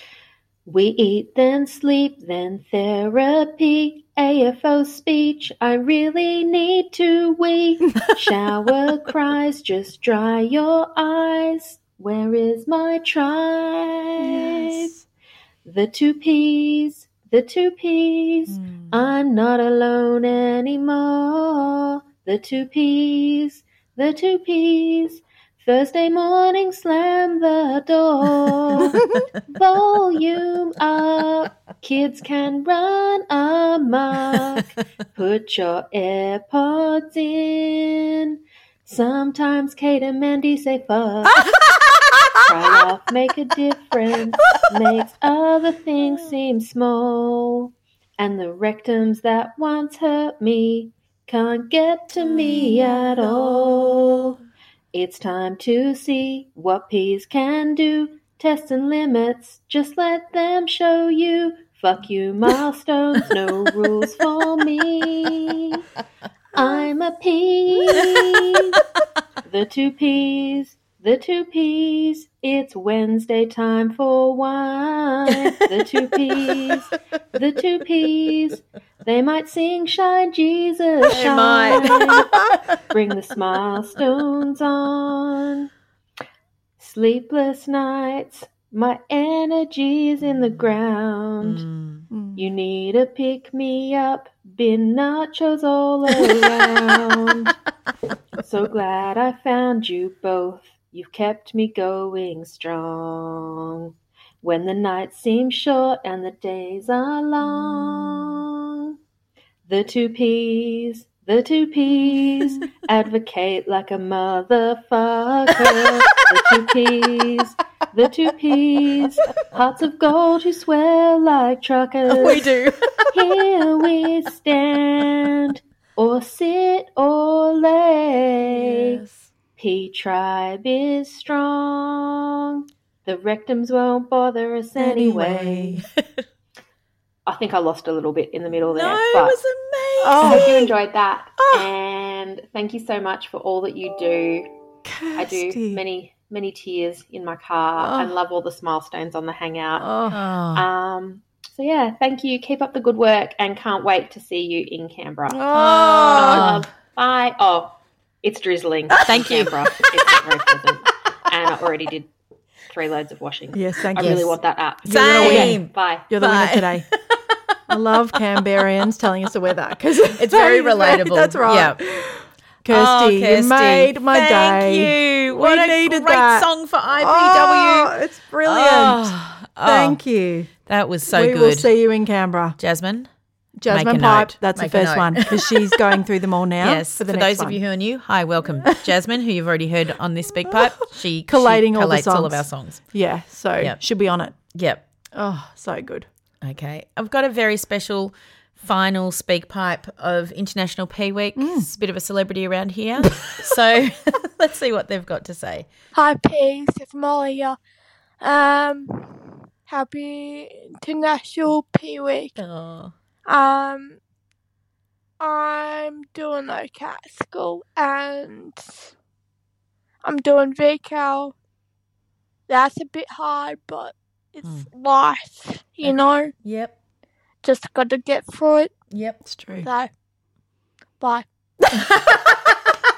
We eat, then sleep, then therapy. AFO speech. I really need to wee. Shower cries. Just dry your eyes. Where is my tribe? Yes. The two peas, the two peas. I'm not alone anymore. The two peas, the two peas. Thursday morning, slam the door. Volume up. Kids can run amok. Put your AirPods in. Sometimes Kate and Mandy say fuck. Try off, make a difference, makes other things seem small. And the rectums that once hurt me can't get to me at all. It's time to see what peas can do. Tests and limits, just let them show you. Fuck you, milestones, no rules for me. I'm a pea. The two peas, the two peas, it's Wednesday time for wine. The two peas, the two peas, they might sing Shine Jesus Shine. Bring the smile stones on. Sleepless nights, my energy's in the ground. Mm. You need a pick me up, bin nachos all around. so glad I found you both. You've kept me going strong. When the nights seem short and the days are long. The two P's, the two P's, advocate like a motherfucker. the two P's, the two P's, hearts of gold who swear like truckers. we do. Here we stand, or sit or lay. P tribe is strong. The rectums won't bother us anyway. I think I lost a little bit in the middle there. No, but it was amazing. I hope you enjoyed that. Oh. And thank you so much for all that you do. I Oh, do Kirsty. many, many tears in my car and love all the smile stones on the hangout. Oh, Oh, Um, so yeah, thank you. Keep up the good work and can't wait to see you in Canberra. oh. Love. Bye. Oh, it's drizzling. Thank you. Canberra. It's not very pleasant. And I already did three loads of washing. Yes, thank I you. really want that app. You're the winner. Same. Bye. You're the Bye. winner today. I love Canberrians telling us the weather because it's very relatable. That's right. Yeah. Kirsty, Oh, Kirsty, you made my Thank day. you. What we a needed great that. song for IPW. Oh, it's Oh, brilliant. Oh, Thank you. That was so we good. will see you in Canberra. Jasmine? Jasmine make a Pipe, note. that's Make a the first note. one because she's going through them all now. yes. for, the next those one. of you who are new, hi, welcome. Jasmine, who you've already heard on this Speak Pipe, she collating she all the collates songs. all of our songs. Yeah, so Yep. she'll be on it. Yep. Oh, so good. Okay. I've got a very special final speak pipe of International Pee Week. Mm. It's a bit of a celebrity around here. so let's see what they've got to say. Hi, peace. It's Molly here. Um, happy International Pee Week. Um, I'm doing okay at school and I'm doing VCAL. That's a bit hard, but it's life, you know? Yep. Just got to get through it. Yep. It's true. So, bye.